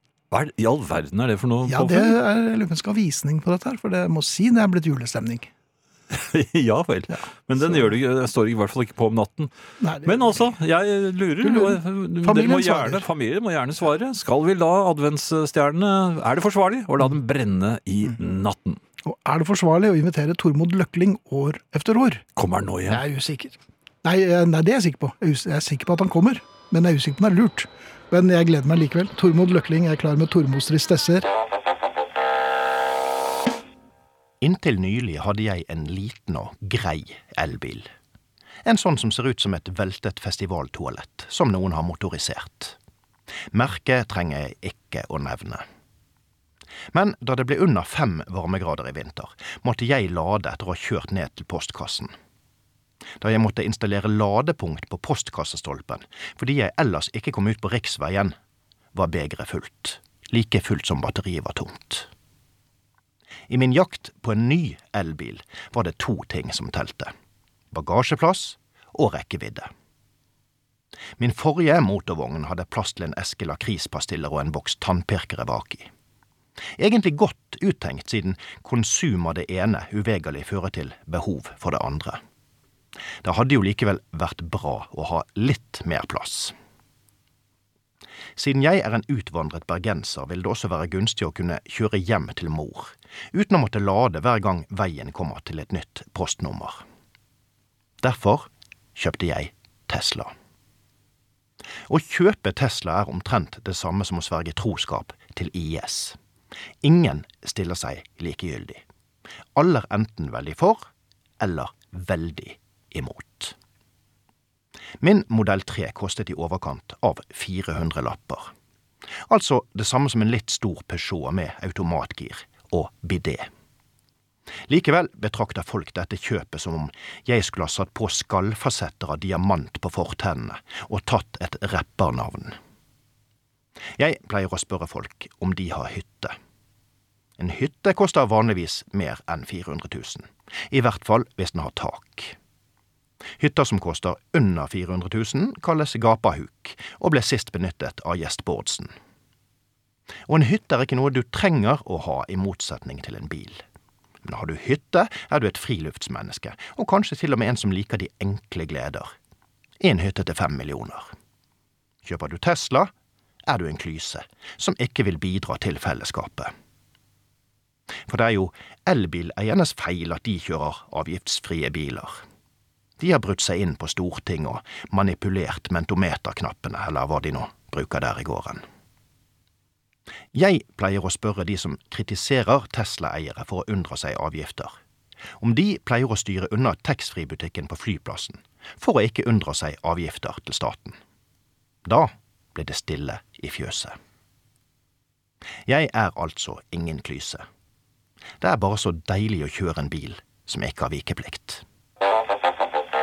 Hva er, I all verden er det for noe Ja, det påfunn? er, jeg lurer på om jeg skal ha visning på dette her, for det jeg må si det er blitt julestemning. ja vel. Men den gjør det, ikke- den står i hvert fall ikke på om natten. Nei, det- Men altså, jeg lurer. Du lurer. og, eh, Dere Familien må gjerne, svarer. familien må gjerne svare. Skal vi la adventsstjernene Er det forsvarlig å la dem brenne i Mhm. natten? Og er det forsvarlig å invitere Tormod Løkling år efter år? Kommer den nå igjen? Jeg er usikker. Nei, eh, nei, det er jeg sikker på. Jeg er us- jeg er sikker på at han kommer, men jeg er usikker på om det er lurt. Men jeg gleder meg likevel. Tormod Løkling er klar med Tormods tristesser. Inntil nylig hadde jeg en liten og grei elbil. En sånn som ser ut som et veltet festivaltoalett, som noen har motorisert. Merket trenger jeg ikke å nevne. Men da det ble under fem varmegrader i vinter, måtte jeg lade etter å ha kjørt ned til postkassen. Da jeg måtte installere ladepunkt på postkassestolpen fordi jeg ellers ikke kom ut på riksveien, var begeret fullt. Like fullt som batteriet var tomt. I min jakt på en ny elbil var det to ting som telte. Bagasjeplass og rekkevidde. Min forrige motorvogn hadde plass til en eske lakrispastiller og en boks tannpirkere bak i. Egentlig godt uttenkt, siden konsum av det ene uvegerlig fører til behov for det andre. Det hadde jo likevel vært bra å ha litt mer plass. Siden jeg er en utvandret bergenser, vil det også være gunstig å kunne kjøre hjem til mor, uten å måtte lade hver gang veien kommer til et nytt postnummer. Derfor kjøpte jeg Tesla. Å kjøpe Tesla er omtrent det samme som å sverge troskap til IS. Ingen stiller seg likegyldig. Alle er enten veldig for eller veldig imot. Min modell 3 kostet i overkant av 400 lapper. Altså det samme som en litt stor Peugeot med automatgir og bidé. Likevel betrakter folk dette kjøpet som om jeg skulle ha satt på skallfasetter av diamant på fortennene og tatt et rappernavn. Jeg pleier å spørre folk om de har hytte. En hytte koster vanligvis mer enn 400 000, i hvert fall hvis den har tak. Hytter som koster under 400 000, kalles gapahuk, og ble sist benyttet av Gjest Bårdsen. Og en hytte er ikke noe du trenger å ha i motsetning til en bil. Men har du hytte, er du et friluftsmenneske, og kanskje til og med en som liker de enkle gleder. En hytte til fem millioner. Kjøper du Tesla, er du en klyse, som ikke vil bidra til fellesskapet. For det er jo elbileiernes feil at de kjører avgiftsfrie biler. De har brutt seg inn på Stortinget og manipulert mentometerknappene, eller hva de nå bruker der i gården. Jeg pleier å spørre de som kritiserer Tesla-eiere for å unndra seg avgifter, om de pleier å styre unna taxfree-butikken på flyplassen for å ikke unndra seg avgifter til staten. Da ble det stille i fjøset. Jeg er altså ingen klyse. Det er bare så deilig å kjøre en bil som ikke har vikeplikt.